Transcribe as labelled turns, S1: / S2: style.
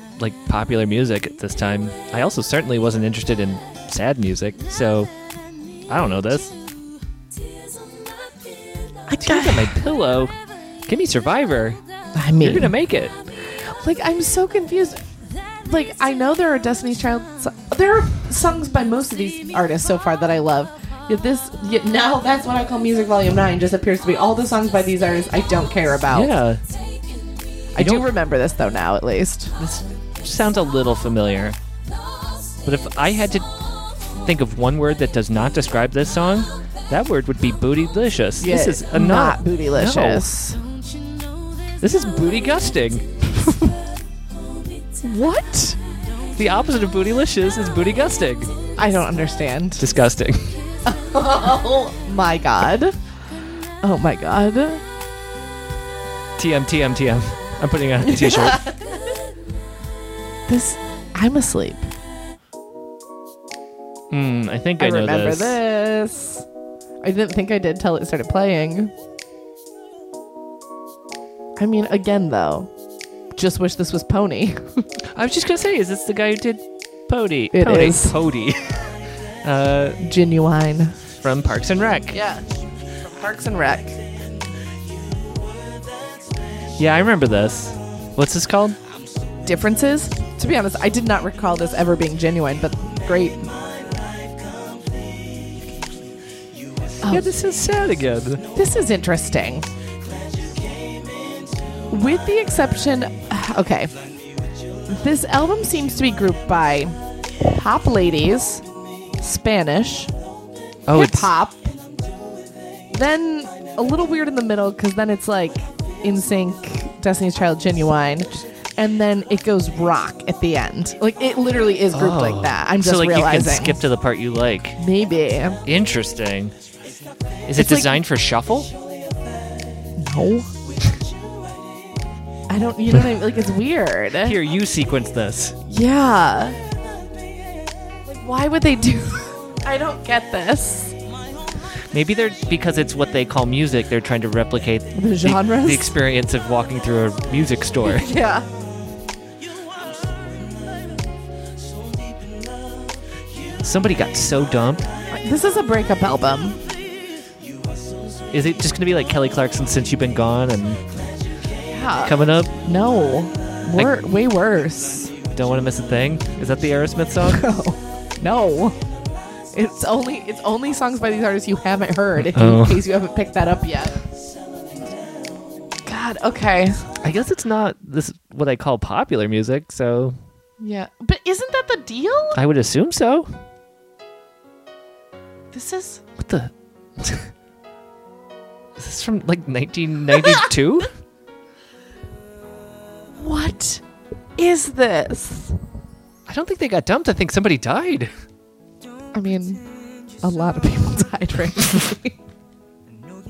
S1: like popular music at this time, I also certainly wasn't interested in sad music. So I don't know this. I tears on my pillow. Give me Survivor.
S2: I
S1: You're
S2: mean,
S1: gonna make it.
S2: like I'm so confused. Like I know there are Destiny's Child, so- there are songs by most of these artists so far that I love. Yet this, yet now that's what I call Music Volume Nine. Just appears to be all the songs by these artists I don't care about.
S1: Yeah,
S2: I do
S1: don't-
S2: remember this though now at least.
S1: this sounds a little familiar. But if I had to think of one word that does not describe this song, That word would be bootylicious.
S2: Yeah,
S1: this is a
S2: not
S1: not,
S2: bootylicious.
S1: No. This is booty gusting.
S2: What?
S1: The opposite of bootylicious is booty gusting.
S2: I don't understand.
S1: Disgusting.
S2: Oh my god. Oh my god.
S1: TM TM TM. I'm putting on a t-shirt.
S2: This I'm asleep.
S1: Hmm, I think I,
S2: I,
S1: know
S2: remember
S1: this.
S2: this. I didn't think I did till it started playing. I mean, again though, just wish this was Pony.
S1: I was just gonna say, is this the guy who did Pody?
S2: It
S1: Pody.
S2: is.
S1: Pody. uh,
S2: Genuine.
S1: from Parks and Rec.
S2: Yeah. Parks and Rec.
S1: Yeah, I remember this. What's this called?
S2: Differences? To be honest, I did not recall this ever being genuine, but great. Oh.
S1: Yeah, this is sad again.
S2: This is interesting. With the exception, okay, this album seems to be grouped by pop ladies, Spanish,
S1: Oh,
S2: hip hop, then a little weird in the middle because then it's like In Sync, Destiny's Child, Genuine, and then it goes rock at the end. Like it literally is grouped like that. I'm just
S1: Oh. so like you
S2: realizing.
S1: can skip to the part you like.
S2: Maybe
S1: Interesting. Is it
S2: like-
S1: designed for shuffle?
S2: no. I don't. You know what I mean? Like it's weird.
S1: Here, you sequence this.
S2: Yeah. Like, why would they do? I don't get this.
S1: Maybe they're because it's what they call music. They're trying to replicate
S2: The genres?
S1: the, experience of walking through a music store.
S2: Yeah.
S1: Somebody got so dumped.
S2: This is a breakup album.
S1: Is it just gonna be like Kelly Clarkson since you've been gone and
S2: Yeah.
S1: coming up?
S2: no. Wor- way worse.
S1: Don't want to miss a thing. Is that the Aerosmith song?
S2: No. It's only it's only songs by these artists you haven't heard. If
S1: Oh.
S2: in case you haven't picked that up yet. God. Okay.
S1: I guess it's not this what I call popular music, so
S2: Yeah. But isn't that the deal?
S1: I would assume so.
S2: This is.
S1: What the? Is this from like 1992?
S2: What is this?
S1: I don't think they got dumped. I think somebody died.
S2: I mean, a lot of people died recently.